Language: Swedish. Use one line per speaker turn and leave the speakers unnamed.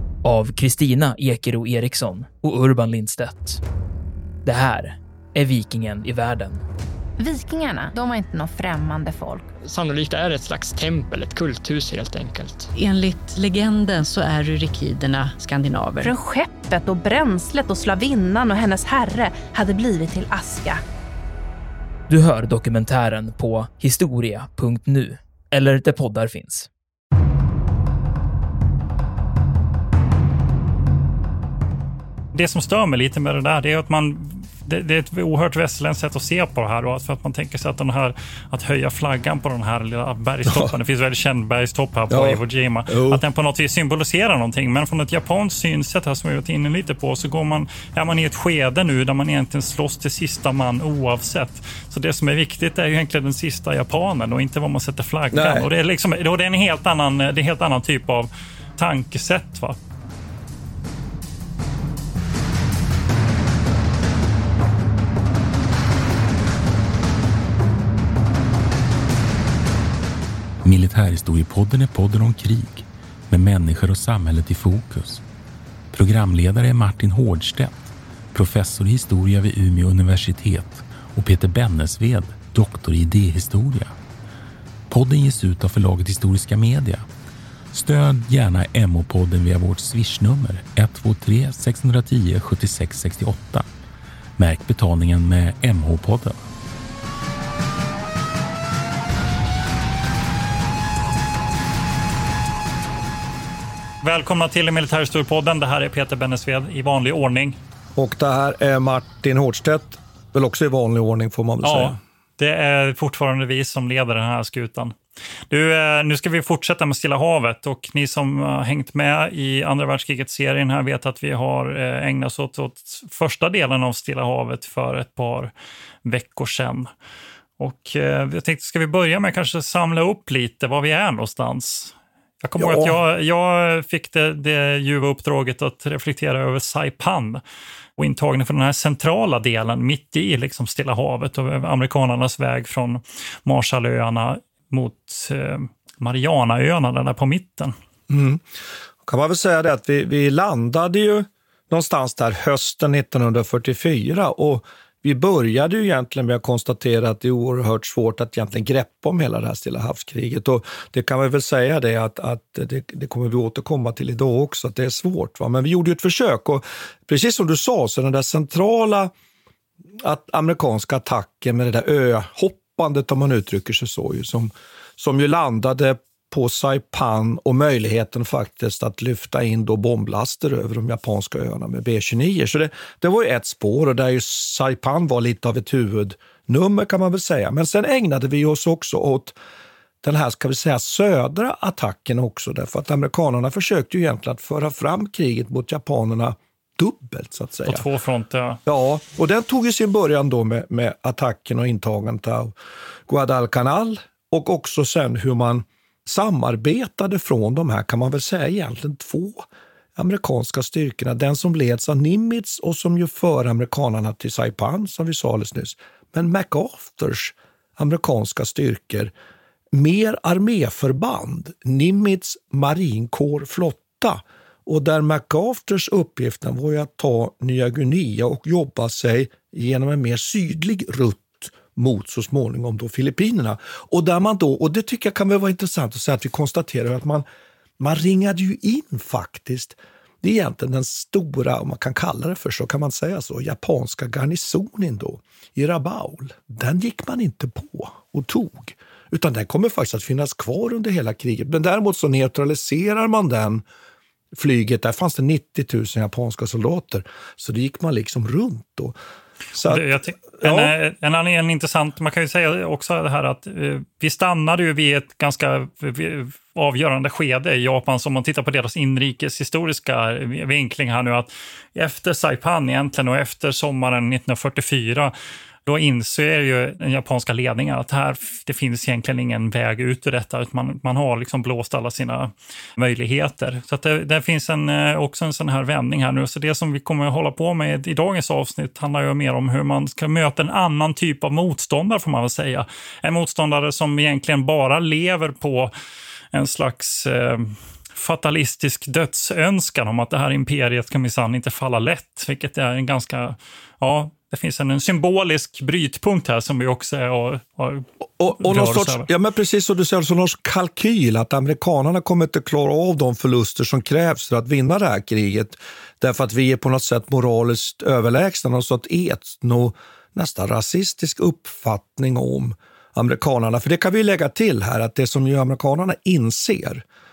Av Kristina Ekero Eriksson och Urban Lindstedt. Det här är Vikingen i världen.
Vikingarna, de var inte något främmande folk.
Sannolikt är det ett slags tempel, ett kulthus helt enkelt.
Enligt legenden så är rykiderna skandinaver.
Från skeppet och bränslet och slavinnan och hennes herre hade blivit till aska.
Du hör dokumentären på historia.nu eller där poddar finns.
Det som stör mig lite med det där, det är att man det, det, är ett oerhört västerländskt sätt att se på det här. Och för att man tänker sig att, den här, att höja flaggan på den här lilla bergstoppen, ja. det finns en väldigt känd bergstopp här på ja. Iwo Jima, jo. att den på något vis symboliserar någonting. Men från ett japanskt synsätt här som vi varit inne lite på, så går man, är man i ett skede nu där man egentligen slåss till sista man oavsett. Så det som är viktigt är ju egentligen den sista japanen och inte var man sätter flaggan. Och det är, liksom, det är en helt annan, det är en helt annan typ av tankesätt. Va?
Militärhistoriepodden är podden om krig med människor och samhället i fokus. Programledare är Martin Hårdstedt, professor i historia vid Umeå universitet och Peter Bennesved, doktor i idéhistoria. Podden ges ut av förlaget Historiska Media. Stöd gärna MH-podden via vårt swishnummer 123 610 76 68. Märk betalningen med MH-podden.
Välkomna till Militärhistoriepodden. Det här är Peter Bennesved i vanlig ordning.
Och det här är Martin Hårdstedt, väl också i vanlig ordning får man väl
ja,
säga.
Det är fortfarande vi som leder den här skutan. Du, eh, nu ska vi fortsätta med Stilla havet och ni som har hängt med i andra världskriget-serien här vet att vi har eh, ägnat oss åt, första delen av Stilla havet för ett par veckor sedan. Och eh, jag tänkte, ska vi börja med att kanske samla upp lite var vi är någonstans? Jag kommer ja. ihåg att jag, jag fick det, det ljuva uppdraget att reflektera över Saipan och intagning för den här centrala delen mitt i liksom Stilla havet och amerikanernas väg från Marshallöarna mot eh, Marianaöarna, där på mitten.
Mm. kan man väl säga det att vi, vi landade ju någonstans där hösten 1944 och vi började ju egentligen med att konstatera att det är oerhört svårt att egentligen greppa om hela det här Stilla havskriget. Och det kan vi väl säga det att, att det, det, kommer vi återkomma till idag också, att det är svårt. Va? Men vi gjorde ett försök och precis som du sa, så den där centrala att amerikanska attacken med det där öhoppandet, om man uttrycker sig så, ju, som, som ju landade på Saipan och möjligheten faktiskt att lyfta in då bomblaster över de japanska öarna med B-29. Så det, det var ju ett spår och där ju Saipan var lite av ett huvudnummer kan man väl säga. Men sen ägnade vi oss också åt den här ska vi säga södra attacken också därför att amerikanerna försökte ju egentligen att föra fram kriget mot japanerna dubbelt så att säga.
På två fronter.
Ja, och den tog ju sin början då med, med attacken och intagandet av Guadalcanal och också sen hur man samarbetade från de här, kan man väl säga, egentligen två amerikanska styrkorna. Den som leds av Nimitz och som ju för amerikanerna till Saipan, som vi sa alldeles nyss. Men MacArthurs amerikanska styrkor, mer arméförband, Nimitz marinkårflotta. Och där MacArthurs uppgift var ju att ta Nya Guinea och jobba sig genom en mer sydlig rutt mot så småningom då Filippinerna. Och där man då, och det tycker jag kan väl vara intressant att säga att vi konstaterar att man, man ringade ju in faktiskt det är egentligen den stora, om man kan kalla det för så, kan man säga så, japanska garnisonen då i Rabaul. Den gick man inte på och tog, utan den kommer faktiskt att finnas kvar under hela kriget. Men däremot så neutraliserar man den flyget, där fanns det 90 000 japanska soldater, så det gick man liksom runt. Då.
Att, en, ja. Eh, en, en, en, intressant, man kan ju säga också det här att eh, vi stannade ju vid ett ganska avgörande skede i Japan, om man tittar på deras inrikeshistoriska vinkling här nu, att efter Saipan egentligen och efter sommaren 1944 då inser ju den japanska ledningen att här, det finns egentligen ingen väg ut ur detta. Utan man, man har liksom blåst alla sina möjligheter. Så att det, det finns en, eh, också en sån här vändning här nu. Så det som vi kommer att hålla på med i dagens avsnitt handlar ju mer om hur man ska möta en annan typ av motståndare får man väl säga. En motståndare som egentligen bara lever på en slags eh, fatalistisk dödsönskan om att det här imperiet ska minsann inte falla lätt, vilket är en ganska, ja, det finns en, en symbolisk brytpunkt här som vi också är och, och,
och, och någon sorts, ja, men precis som du säger, så någon kalkyl att amerikanerna kommer inte klara av de förluster som krävs för att vinna det här kriget. Därför att vi är på något sätt moraliskt överlägsna, någon sorts etno, nästan rasistisk uppfattning om amerikanerna. För det kan vi lägga till här att det som ju amerikanerna inser